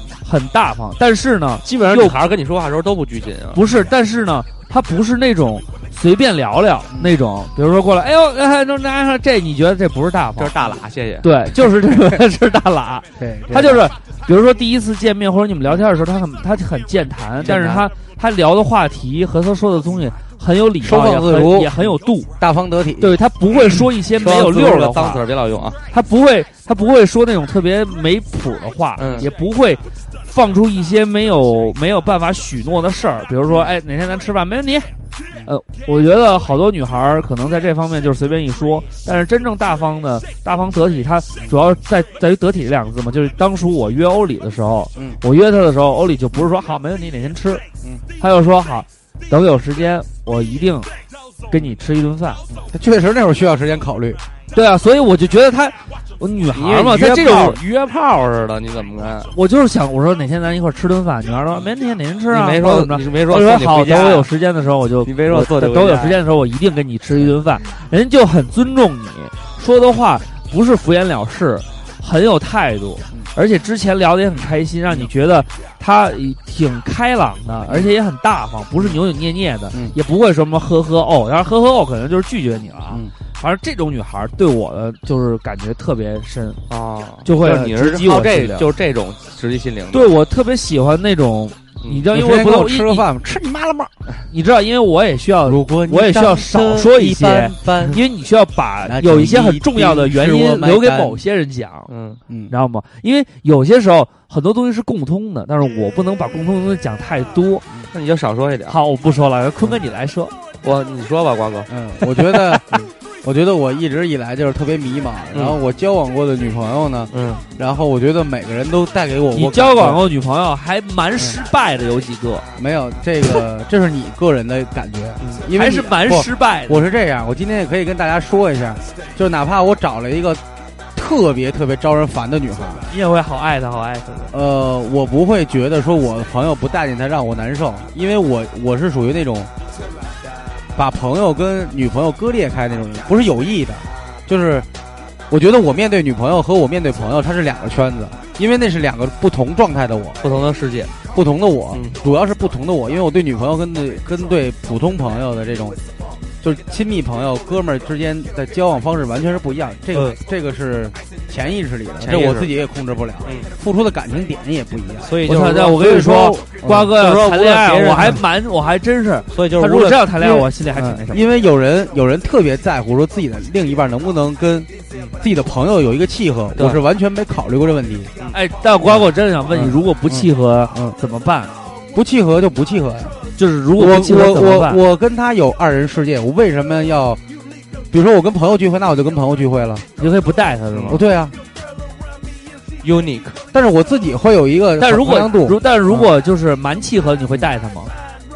很大方，但是呢，基本上又女孩儿跟你说话的时候都不拘谨啊。不是，但是呢，他不是那种随便聊聊那种，比如说过来，哎呦，哎，那那那这你觉得这不是大这方？是大喇，谢谢。对，就是这个是大喇。对，他就是，比如说第一次见面或者你们聊天的时候，他很他很健谈，但是他他聊的话题和他说的东西很有礼收貌，放也自很如也很有度。大方得体。对他不会说一些没有溜儿的说脏话词，儿别老用啊。他不会他不会说那种特别没谱的话，嗯也不会放出一些没有没有办法许诺的事儿，比如说哎哪天咱吃饭没问题。呃，我觉得好多女孩儿可能在这方面就是随便一说，但是真正大方的大方得体，它主要在在于“得体”这两个字嘛。就是当初我约欧里的时候，嗯我约他的时候，欧里就不是说好没问题哪天吃，嗯，他就说好，等有时间我一定跟你吃一顿饭。他确实那会儿需要时间考虑。对啊，所以我就觉得他，我女孩儿嘛，你约在这种炮约炮似的，你怎么看？我就是想，我说哪天咱一块儿吃顿饭，女孩说没问题，哪天吃啊？嗯你没或者说怎么，着？你没我说说送你好，回家等呀。我有时间的时候，我就你别说我坐嗯等回我有家时间的时候，我一定跟你吃一顿饭。人就很尊重你，说的话不是敷衍了事，很有态度，嗯而且之前聊得也很开心，让你觉得他挺开朗嗯的，而且也很大方，不是扭扭捏捏的，嗯也不会什么呵呵哦，当然呵呵哦可能就是拒绝你了啊。嗯反正这种女孩对我的就是感觉特别深，啊，就会是你是直击靠我这心，灵就是这种直击心灵的。对我特别喜欢那种，嗯，你知道，有因时为间不跟能我吃个饭吧，吃你妈了吗？你知道，因为我也需要，如果我也需要少说一些，因为你需要把那就有一些很重要的原一定是我因买单留给某些人讲，嗯，嗯你知道吗？因为有些时候很多东西是共通的，但是我不能把共通的东西讲太多。嗯那你就少说一点。好，我不说了，坤哥你来说。我你说吧，瓜哥。嗯，我觉得， 我觉得我一直以来就是特别迷茫。嗯然后我交往过的女朋友呢，嗯，然后我觉得每个人都带给我你我交往感过女朋友还蛮失败的，有几个，觉没有？这个 这是你个人的感觉，嗯因为还你是蛮不失败的。我是这样，我今天也可以跟大家说一下，就是哪怕我找了一个特别特别招人烦的女孩，你也会好爱他，好爱他的。呃，我不会觉得说我朋友不待见她让我难受，因为我我是属于那种把朋友跟女朋友割裂开那种人，不是有意的，就是我觉得我面对女朋友和我面对朋友，它是两个圈子，因为那是两个不同状态的我，不同的世界。不同的我，嗯主要是不同的我，因为我对女朋友跟对跟对普通朋友的这种，就是亲密朋友、哥们儿之间的交往方式完全是不一样。这个、嗯这个是潜意识里的，潜这意识我自己也控制不了，嗯付出的感情点也不一样。所以我就是操，我说，跟你说所，瓜哥嗯就是要说谈无论恋爱别，人我还蛮，我还真是。所以就他是如无果论嗯这样谈恋爱，因为我心里还挺那什么。嗯因为有人有人特别在乎说自己的另一半能不能跟自己的朋友有一个契合，对我是完全没考虑过这问题。嗯哎，但瓜哥，我真的想问你，嗯如果不契合嗯怎么办？不契合就不契合呀。就是如果我不契合我怎么办？我我跟他有二人世界，我为什么要？比如说我跟朋友聚会，那我就跟朋友聚会了。你就可以不带他是吗哦，？对啊， unique，但是我自己会有一个但如衡果嗯量度，如但如果就是蛮契合，你会带他吗？